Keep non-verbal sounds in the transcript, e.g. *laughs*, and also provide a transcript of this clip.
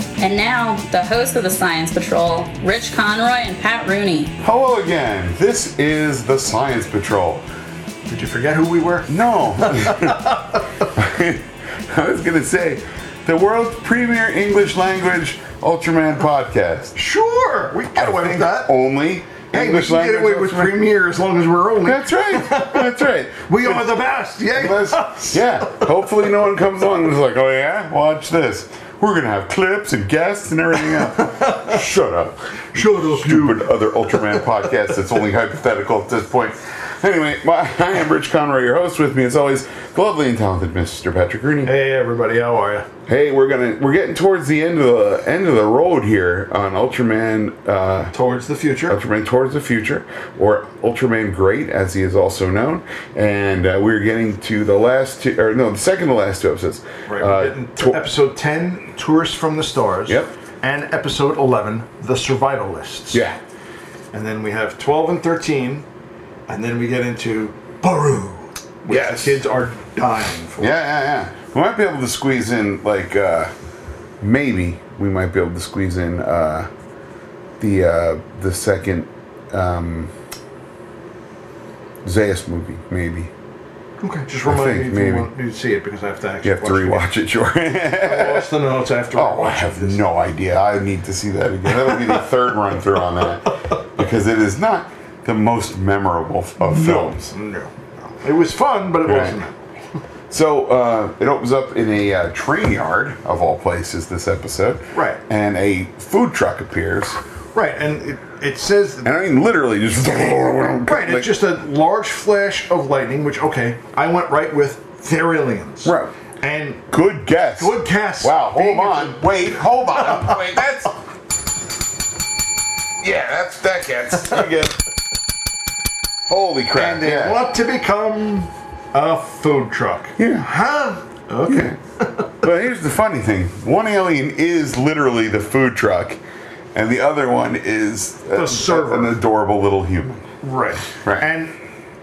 And now, the hosts of The Science Patrol, Rich Conroy and Pat Rooney. Hello again. This is the Science Patrol. Did you forget who we were? No. *laughs* I was going to say the world's premier English language Ultraman podcast. Sure, we can get away with that. Only hey, Oh, English we language can get away with Ultraman- Premier as long as we're only. That's right. That's right. *laughs* We are the best. Yeah. *laughs* Let's- yeah. Hopefully, no one comes along and is like, "Oh yeah, watch this. We're gonna have clips and guests and everything *laughs* else." Shut up. Shut up, you. stupid other *laughs* Ultraman podcast that's only hypothetical at this point. Anyway, *laughs* my, I am Rich Conroy, your host. With me, as always, the lovely and talented Mr. Patrick Rooney. Hey, Hey everybody, how are you? we're gonna we're getting towards the end of the end of the road here on Ultraman uh, Towards the future. Ultraman Towards the Future, or Ultraman Great, as he is also known. And uh, we're getting to the last two, or no, the second to last two episodes. Right. Uh, We're getting to tw- episode ten, Tourists from the Stars. Yep. And episode eleven, The Survivalists. yeah. And then we have twelve and thirteen, and then we get into Baru. Which Yes. The kids are dying for. Yeah, yeah, yeah. We might be able to squeeze in like uh maybe we might be able to squeeze in uh the uh the second um Zayas movie, maybe. Okay. Just think remind me if maybe. you want me to see it because I have to actually. You have to rewatch it, sure. I lost the notes *laughs* after. oh, I rewatching have this. no idea. I need to see that again. That'll be the third run through on that. Because it is not the most memorable of films. No, no. It was fun, but it Right. wasn't. So uh, it opens up in a uh, train yard of all places this episode, Right. And a food truck appears, Right, and it, it says and I mean literally just right. right. It's just a large flash of lightning, which okay, I went right with they're aliens. Right. and good guess. Good guess. Wow. Hold Being it's on. Wait. Hold *laughs* on. Wait. That's yeah. That's that gets. You get- Holy crap! and they yeah. want to become a food truck. Yeah. Huh? Okay. But here's the funny thing: one alien is literally the food truck, and the other one is a- The server. an adorable little human. Right. Right. And